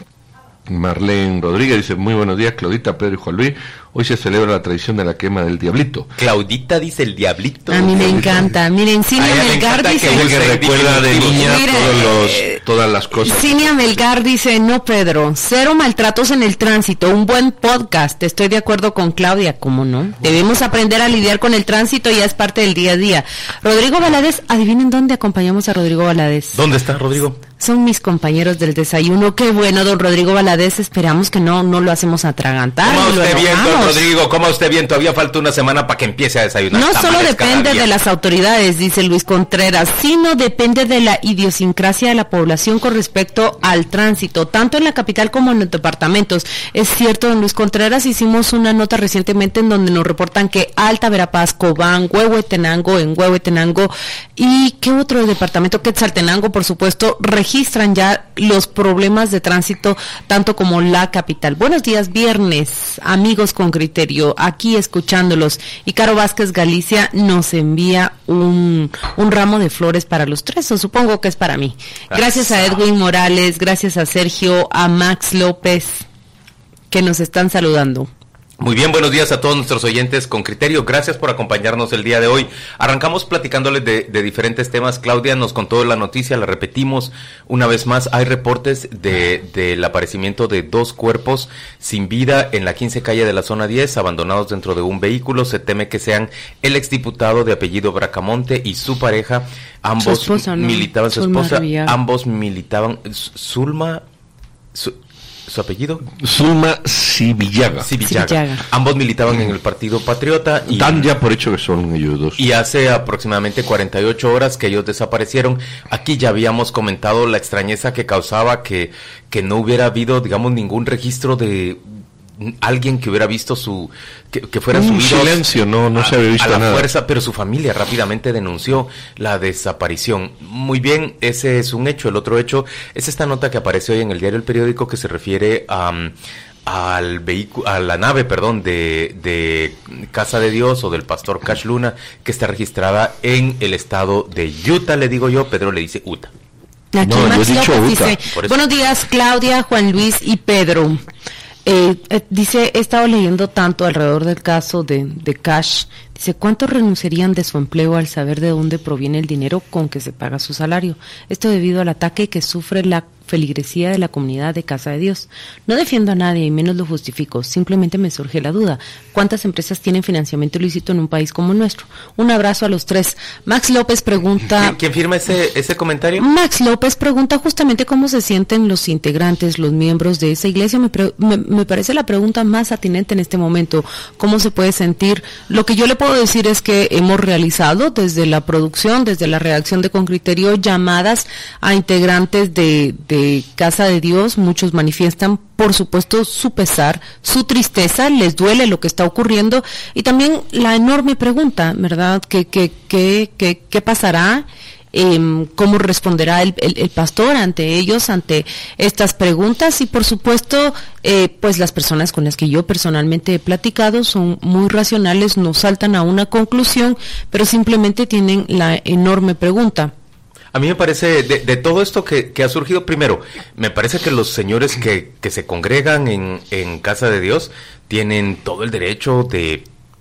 Marlene Rodríguez dice, muy buenos días, Claudita, Pedro y Juan Luis. Hoy se celebra la tradición de la quema del diablito. Claudita dice el diablito. A mí me encanta. Miren, Silvia A ella le Melgar dice... que recuerda de niña Mira, todos los eh, todas las cosas. Cinia Melgar dice, no Pedro, cero maltratos en el tránsito, un buen podcast. Estoy de acuerdo con Claudia, ¿cómo no? Debemos aprender a lidiar con el tránsito, ya es parte del día a día. Rodrigo Valadez, adivinen dónde acompañamos a Rodrigo Valadez. ¿Dónde está Rodrigo? Son mis compañeros del desayuno. Qué bueno, don Rodrigo Valadez. Esperamos que no, no lo hacemos atragantar. ¿Cómo y lo usted bien, don. Rodrigo? ¿Cómo usted bien? Todavía falta una semana para que empiece a desayunar. No solo tamales depende de las autoridades, dice Luis Contreras, sino depende de la idiosincrasia de la población con respecto al tránsito, tanto en la capital como en los departamentos. Es cierto, don Luis Contreras, hicimos una nota recientemente en donde nos reportan que Alta Verapaz, Cobán, Huehuetenango, en Huehuetenango y qué otro departamento, Quetzaltenango, por supuesto, registran ya los problemas de tránsito, tanto como la capital. Buenos días, viernes, amigos con criterio, aquí escuchándolos. Y Caro Vázquez Galicia nos envía un, un ramo de flores para los tres, o supongo que es para mí. Gracias a Edwin Morales, gracias a Sergio, a Max López, que nos están saludando. Muy bien, buenos días a todos nuestros oyentes con criterio. Gracias por acompañarnos el día de hoy. Arrancamos platicándoles de, de diferentes temas. Claudia nos contó la noticia, la repetimos una vez más. Hay reportes de, del aparecimiento de dos cuerpos sin vida en la 15 calle de la zona 10, abandonados dentro de un vehículo. Se teme que sean el exdiputado de apellido Bracamonte y su pareja. Ambos Su esposa, ¿no? militaban, su esposa, Arriaga. ambos militaban. Zulma, su, su apellido. Zulma Sivillaga. Sivillaga. Sivillaga. Ambos militaban en el Partido Patriota y, Dan ya por hecho que son ellos dos. y hace aproximadamente 48 horas que ellos desaparecieron. Aquí ya habíamos comentado la extrañeza que causaba que, que no hubiera habido, digamos, ningún registro de alguien que hubiera visto su que, que Un subidos silencio, no- no a- se había visto a la nada. fuerza, pero su familia rápidamente denunció la desaparición. Muy bien, ese es un hecho. El otro hecho es esta nota que aparece hoy en el diario El Periódico que se refiere a um, al vehículo, a la nave, perdón, de, de Casa de Dios o del pastor Cash Luna, que está registrada en el estado de Utah, le digo yo, Pedro le dice Utah. Aquí No, yo Max he dicho López Uta. dice, buenos días Claudia, Juan Luis y Pedro. Eh, eh, dice, he estado leyendo tanto alrededor del caso de, de Cash. Dice, ¿cuántos renunciarían de su empleo al saber de dónde proviene el dinero con que se paga su salario? Esto debido al ataque que sufre la feligresía de la comunidad de Casa de Dios. No defiendo a nadie y menos lo justifico, simplemente me surge la duda. ¿Cuántas empresas tienen financiamiento ilícito en un país como el nuestro? Un abrazo a los tres. Max López pregunta... ¿Quién, firma ese, ese comentario? Max López pregunta justamente cómo se sienten los integrantes, los miembros de esa iglesia. Me, pre- me- me parece la pregunta más atinente en este momento. ¿Cómo se puede sentir? Lo que yo le puedo decir es que hemos realizado desde la producción, desde la redacción de Con Criterio, llamadas a integrantes de, Casa de Dios. Muchos manifiestan, por supuesto, su pesar, su tristeza, les duele lo que está ocurriendo y también la enorme pregunta, ¿verdad? ¿Qué, qué, qué, qué, qué pasará? Em, cómo responderá el, el- pastor ante ellos, ante estas preguntas y por supuesto, eh, pues las personas con las que yo personalmente he platicado son muy racionales, no saltan a una conclusión, pero simplemente tienen la enorme pregunta. A mí me parece, de, de todo esto que, que ha surgido, primero, me parece que los señores que, que se congregan en, en Casa de Dios tienen todo el derecho de,